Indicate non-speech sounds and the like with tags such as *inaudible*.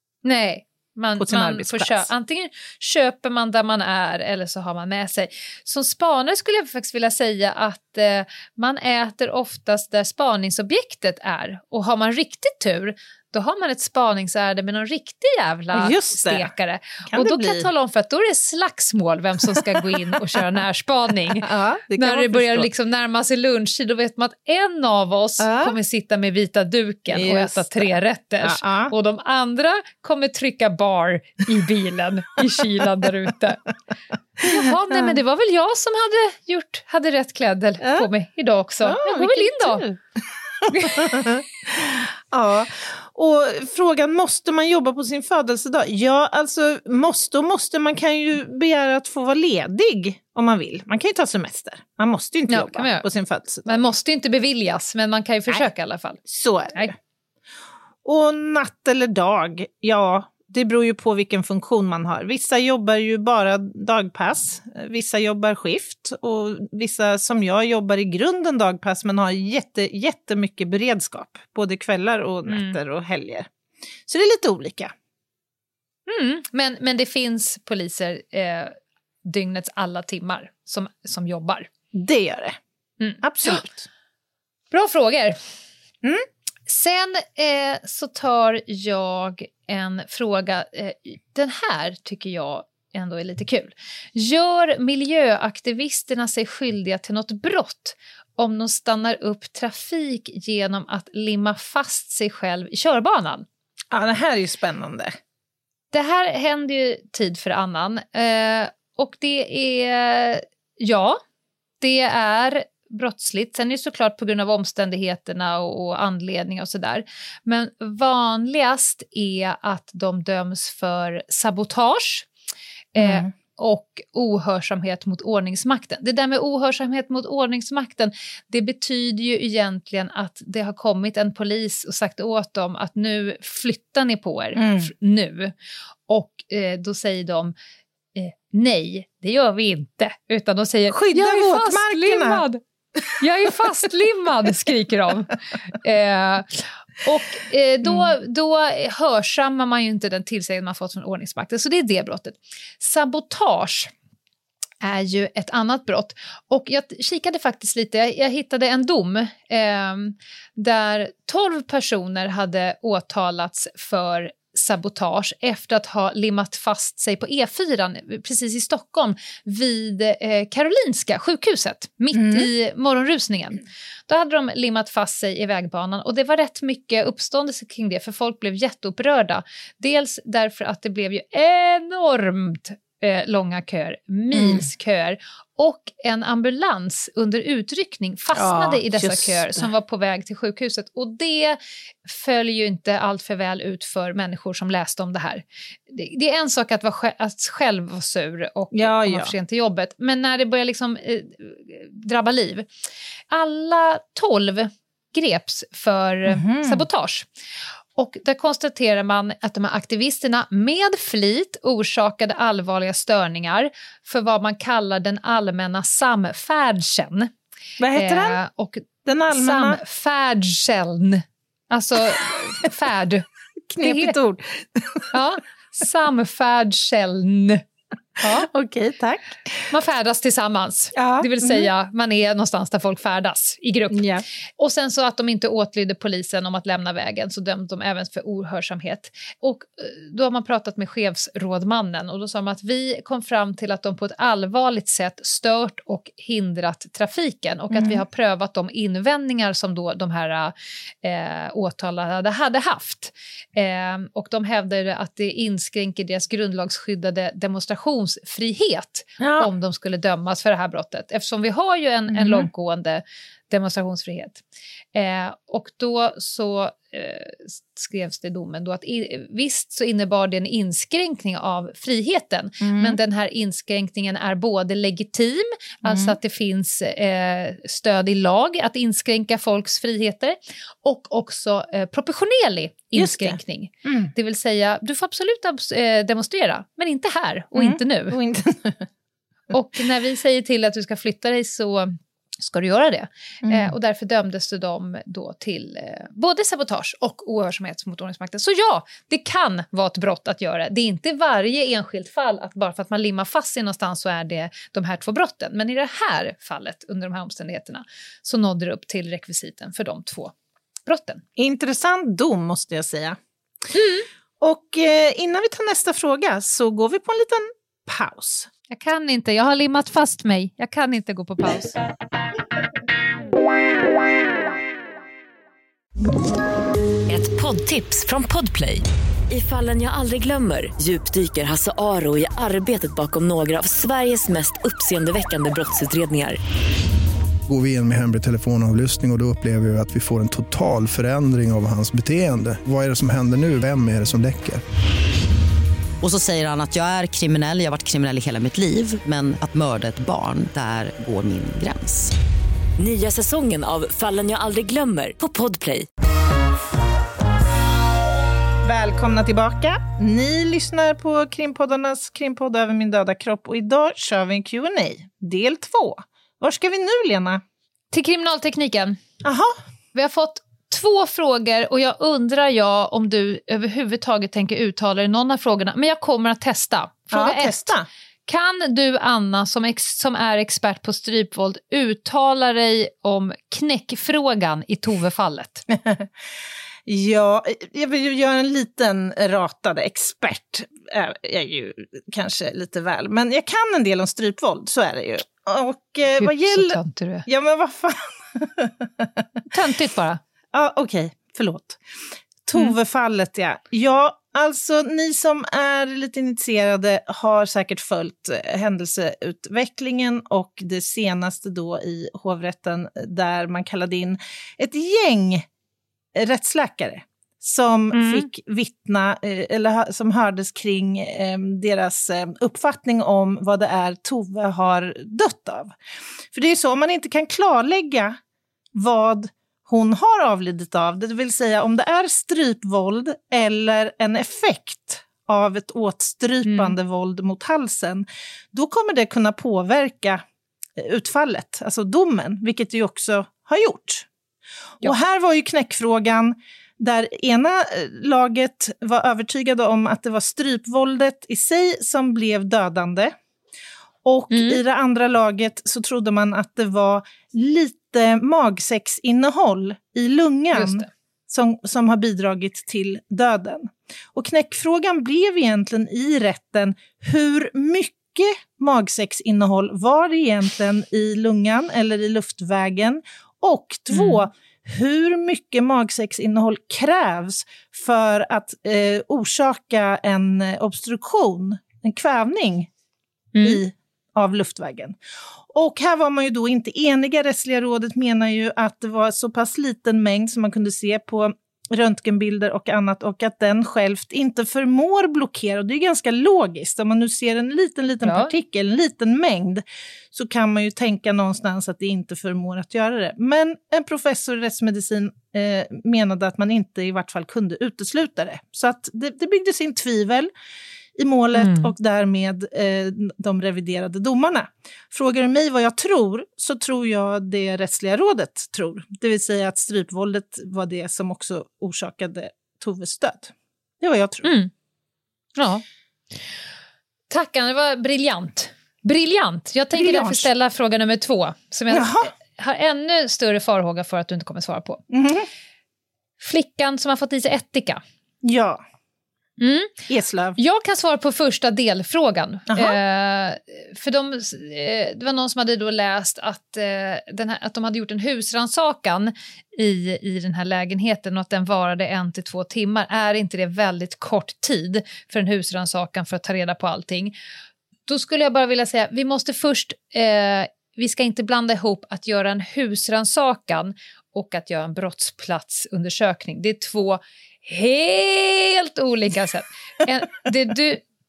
Nej, man, På sin man arbetsplats. köpa. Antingen köper man där man är eller så har man med sig. Som spanare skulle jag faktiskt vilja säga att eh, man äter oftast där spaningsobjektet är. Och har man riktigt tur, då har man ett spaningsärende med någon riktig jävla stekare. Kan och då bli? kan jag tala om för att då är det slagsmål vem som ska gå in och köra *laughs* närspaning. Ja, det När det börjar förstå. liksom närma sig lunchtid, då vet man att en av oss Ja. kommer sitta med vita duken och Just äta det. tre rätters. Ja. Och de andra kommer trycka bar i bilen i kylan där ute. Jaha, nej men det var väl jag som hade, gjort, hade rätt klädsel på mig idag också. Ja, jag går väl in då. tur. *laughs* ja, Och frågan, måste man jobba på sin födelsedag? Ja, alltså måste och måste. Man kan ju begära att få vara ledig om man vill. Man kan ju ta semester. Man måste ju inte Ja, jobba på sin födelsedag. Man måste inte beviljas, men man kan ju försöka i alla fall. Så är det. Nej. Och natt eller dag, ja, det beror ju på vilken funktion man har. Vissa jobbar ju bara dagpass, vissa jobbar skift och vissa som jag jobbar i grunden dagpass men har jätte, jättemycket beredskap, både kvällar och Mm. nätter och helger. Så det är lite olika. Mm. Men, men det finns poliser eh, dygnets alla timmar som, som jobbar. Det gör det. Mm. Absolut. *gasps* Bra frågor. Sen eh, så tar jag en fråga. Eh, den här tycker jag ändå är lite kul. Gör miljöaktivisterna sig skyldiga till något brott om de stannar upp trafik genom att limma fast sig själv i körbanan? Ja, det här är ju spännande. Det här händer ju tid för annan. Eh, och det är, ja, det är brottsligt. Sen är det såklart på grund av omständigheterna och, och anledningar och sådär. Men vanligast är att de döms för sabotage. Eh, Mm. och ohörsamhet mot ordningsmakten. Det där med ohörsamhet mot ordningsmakten, det betyder ju egentligen att det har kommit en polis och sagt åt dem att nu flyttar ni på er, Mm. nu. Och eh, då säger de eh, nej, det gör vi inte. Utan de säger Skydda våtmarkerna." Jag är fastlimmad, skriker de. Eh, och eh, då, Mm. då hörsammar man ju inte den tillsägelse man fått från ordningsmakten. Så det är det brottet. Sabotage är ju ett annat brott. Och jag kikade faktiskt lite, jag, jag hittade en dom eh, där 12 personer hade åtalats för sabotage efter att ha limmat fast sig på E4 precis i Stockholm vid eh, Karolinska sjukhuset, mitt Mm. i morgonrusningen. Då hade de limmat fast sig i vägbanan och det var rätt mycket uppståndelse kring det för folk blev jätteupprörda. Dels därför att det blev ju enormt eh, långa köer, milsköer och en ambulans under utryckning fastnade Ja, i dessa köer som var på väg till sjukhuset. Och det följer ju inte allt för väl ut för människor som läste om det här. Det, det är en sak att, vara, att själv vara sur och Ja, komma ja. för sent till jobbet, men när det börjar liksom eh, drabba liv. Alla tolv greps för eh, Mhm. sabotage. Och där konstaterar man att de här aktivisterna med flit orsakade allvarliga störningar för vad man kallar den allmänna samfärdseln. Vad heter den? Eh, och Den allmänna... samfärdseln. Alltså *laughs* färd. Knepigt ord. Ja, samfärdseln. Ja, Okej, tack. man färdas tillsammans. Ja. Det vill säga, man är någonstans där folk färdas i grupp. Mm. Ja. Och sen så att de inte åtlydde polisen om att lämna vägen så dömde de även för ohörsamhet. Och eh, då har man pratat med chefsrådmannen och då sa de att vi kom fram till att de på ett allvarligt sätt stört och hindrat trafiken och att vi har prövat de invändningar som då de här eh, åtalade hade haft. Eh, och de hävdade att det inskränker deras grundlagsskyddade demonstrationsfrihet Ja. om de skulle dömas för det här brottet. Eftersom vi har ju en, en Mhm. långtgående demonstrationsfrihet. Eh, och då så eh, skrevs det i domen då att i, visst så innebar det en inskränkning av friheten, Mm. men den här inskränkningen är både legitim, alltså Mm. att det finns eh, stöd i lag att inskränka folks friheter, och också eh, proportionerlig Just det. inskränkning. Mm. Det vill säga, du får absolut abs- eh, demonstrera, men inte här och Mm. inte nu. Och inte... *laughs* Och när vi säger till att du ska flytta dig så ska du göra det. Mm. Eh, och därför dömdes de då till eh, både sabotage och ohörsamhet mot ordningsmakten. Så ja, det kan vara ett brott att göra. Det är inte varje enskilt fall att bara för att man limmar fast sig någonstans så är det de här två brotten. Men i det här fallet, under de här omständigheterna, så nådde det upp till rekvisiten för de två brotten. Intressant dom, måste jag säga. Mm. Och eh, innan vi tar nästa fråga så går vi på en liten paus. Jag kan inte, jag har limmat fast mig. Jag kan inte gå på paus. Ett poddtips från Podplay. I fallen jag aldrig glömmer djupdyker Hasse Aro i arbetet bakom några av Sveriges mest uppseendeväckande brottsutredningar. Går vi in med hemlig telefonavlyssning och, och då upplever vi att vi får en total förändring av hans beteende. Vad är det som händer nu? Vem är det som läcker? Och så säger han att jag är kriminell, jag har varit kriminell i hela mitt liv men att mörda ett barn, där går min gräns. Nya säsongen av Fallen jag aldrig glömmer på Podplay. Välkomna tillbaka. Ni lyssnar på krimpoddarnas krimpodd Över min döda kropp och idag kör vi en Q&A del två. Var ska vi nu, Lena? Till kriminaltekniken. Aha. Vi har fått två frågor och jag undrar jag om du överhuvudtaget tänker uttala dig någon av frågorna. Men jag kommer att testa. Fråga ja, ett. testa. Kan du, Anna, som, ex som är expert på strypvåld, uttala dig om knäckfrågan i Tove-fallet? *laughs* ja, jag vill göra en liten ratade expert. Är, är ju kanske lite väl, men jag kan en del om strypvåld, så är det ju. Och eh, Gud, vad gäller... så töntig du är. Ja, men vad fan. *laughs* Töntigt bara. Ja, okej, okay, förlåt. Tove-fallet, ja. Ja, alltså ni som är lite initierade har säkert följt eh, händelseutvecklingen och det senaste då i hovrätten där man kallade in ett gäng rättsläkare som mm. fick vittna, eh, eller som hördes kring eh, deras eh, uppfattning om vad det är Tove har dött av. För det är så, om man inte kan klarlägga vad hon har avlidit av, det vill säga om det är strypvåld eller en effekt av ett åtstrypande mm. våld mot halsen, då kommer det kunna påverka utfallet, alltså domen, vilket det ju också har gjort. Ja. Och här var ju knäckfrågan där ena laget var övertygade om att det var strypvåldet i sig som blev dödande. Och mm. i det andra laget så trodde man att det var lite magsexinnehåll i lungan som, som har bidragit till döden. Och knäckfrågan blev egentligen i rätten hur mycket magsexinnehåll var det egentligen i lungan eller i luftvägen? Och två, mm. hur mycket magsexinnehåll krävs för att eh, orsaka en obstruktion, en kvävning mm. i av luftvägen. Och här var man ju då inte eniga. Rättsliga rådet menar ju att det var så pass liten mängd som man kunde se på röntgenbilder och annat och att den självt inte förmår blockera. Och det är ganska logiskt. Om man nu ser en liten, liten ja. partikel, en liten mängd, så kan man ju tänka någonstans att det inte förmår att göra det. Men en professor i rättsmedicin eh, menade att man inte i vart fall kunde utesluta det. Så att det, det byggdes in tvivel i målet mm. och därmed eh, de reviderade domarna. Frågar du mig vad jag tror, så tror jag det rättsliga rådet tror. Det vill säga att strypvåldet var det som också orsakade Toves död. Det är vad jag tror. Mm. Ja. Tack, Anna. Det var briljant. Briljant! Jag tänker Briljant. därför ställa fråga nummer två, som jag Jaha. har ännu större farhåga för att du inte kommer svara på. Mm. Flickan som har fått i sig ättika. Ja. Mm. Eslöv. Jag kan svara på första delfrågan. Eh, för de, eh, det var någon som hade då läst att, eh, här, att de hade gjort en husransakan i, i den här lägenheten och att den varade en till två timmar. Är inte det väldigt kort tid för en husransakan för att ta reda på allting? Då skulle jag bara vilja säga, vi måste först, eh, vi ska inte blanda ihop att göra en husransakan och att göra en brottsplatsundersökning. Det är två helt olika sätt. det du,